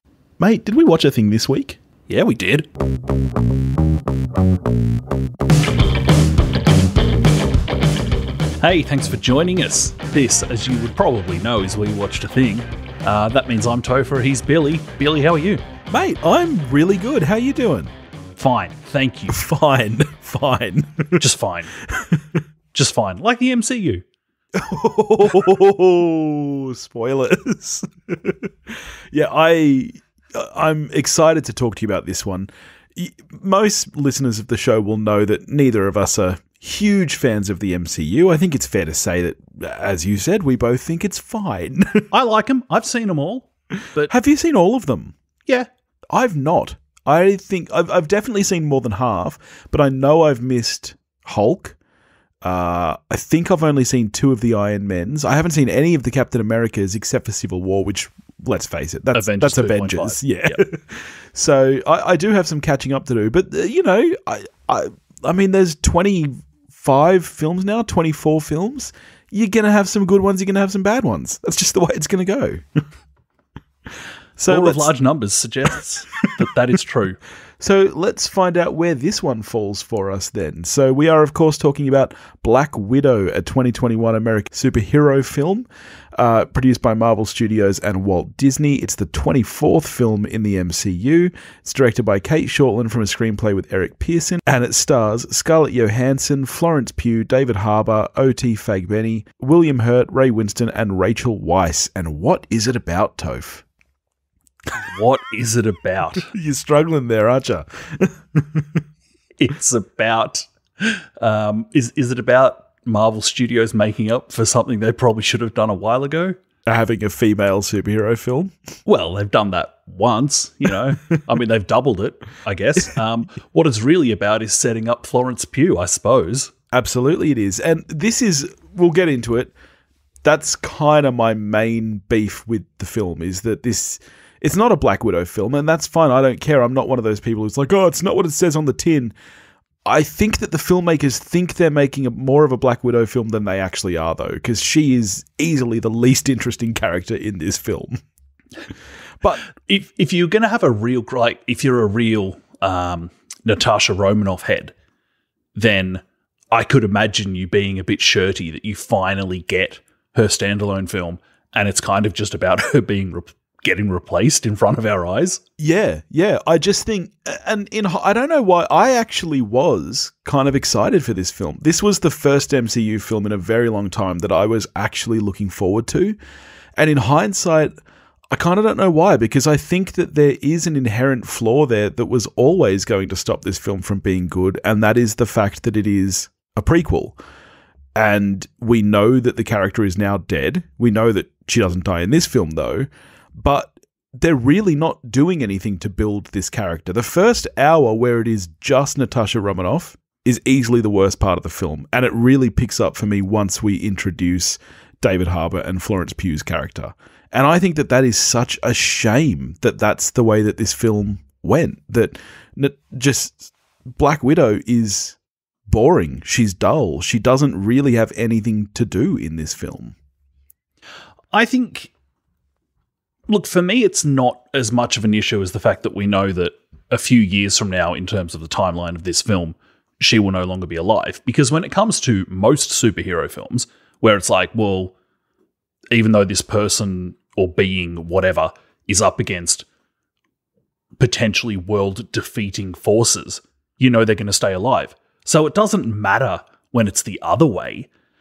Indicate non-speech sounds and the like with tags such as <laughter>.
Mate, did we watch a thing this week? Yeah, we did. Hey, thanks for joining us. This, as you would probably know, is We Watched a Thing. Uh, that means I'm Topher, he's Billy. Billy, how are you? Mate, I'm really good. How you doing? Fine, thank you. <laughs> Fine, <laughs> fine. Just fine. <laughs> Just fine. Like the MCU. Oh, <laughs> spoilers. <laughs> yeah, I I'm excited to talk to you about this one. Most listeners of the show will know that neither of us are huge fans of the MCU. I think it's fair to say that as you said, we both think it's fine. <laughs> I like them. I've seen them all. But Have you seen all of them? yeah, I've not. I think I've, I've definitely seen more than half, but I know I've missed Hulk. Uh, I think I've only seen two of the Iron Men's. I haven't seen any of the Captain Americas except for Civil War, which let's face it, that's Avengers that's Avengers. <laughs> Yeah. <laughs> so I, I do have some catching up to do, but uh, you know, I, I I mean, there's 25 films now, 24 films. You're gonna have some good ones. You're gonna have some bad ones. That's just the way it's gonna go. <laughs> so law of large numbers suggests that that is true. So let's find out where this one falls for us then. So we are, of course, talking about Black Widow, a 2021 American superhero film uh, produced by Marvel Studios and Walt Disney. It's the 24th film in the MCU. It's directed by Cate Shortland from a screenplay with Eric Pearson, and it stars Scarlett Johansson, Florence Pugh, David Harbour, O.T. Fagbenle, William Hurt, Ray Winstone, and Rachel Weisz. And what is it about, Toph? What is it about? <laughs> You're struggling there, aren't you? <laughs> It's about um, is is it about Marvel Studios making up for something they probably should have done a while ago? Having a female superhero film. Well, they've done that once, you know. I mean, they've doubled it, I guess. <laughs> Um, what it's really about is setting up Florence Pugh, I suppose. Absolutely, it is. And this is, we'll get into it. That's kind of my main beef with the film is that this, it's not a Black Widow film, and that's fine. I don't care. I'm not one of those people who's like, oh, it's not what it says on the tin. I think that the filmmakers think they're making a, more of a Black Widow film than they actually are, though, because she is easily the least interesting character in this film. <laughs> but If if you're gonna have a real like if you're a real um, Natasha Romanoff head, then I could imagine you being a bit shirty that you finally get her standalone film, and it's kind of just about <laughs> her being getting replaced in front of our eyes. Yeah, yeah. I just think, and in I don't know why I actually was kind of excited for this film. This was the first MCU film in a very long time that I was actually looking forward to, and in hindsight, I kind of don't know why because I think that there is an inherent flaw there that was always going to stop this film from being good, and that is the fact that it is a prequel. And we know that the character is now dead. We know that she doesn't die in this film, though. But they're really not doing anything to build this character. The first hour, where it is just Natasha Romanoff, is easily the worst part of the film. And it really picks up for me once we introduce David Harbour and Florence Pugh's character. And I think that that is such a shame that that's the way that this film went. That just Black Widow is boring. She's dull. She doesn't really have anything to do in this film. I think, look, for me, it's not as much of an issue as the fact that we know that a few years from now, in terms of the timeline of this film, she will no longer be alive. Because when it comes to most superhero films, where it's like, well, even though this person or being, whatever, is up against potentially world defeating forces, you know they're going to stay alive. So it doesn't matter when it's the other way.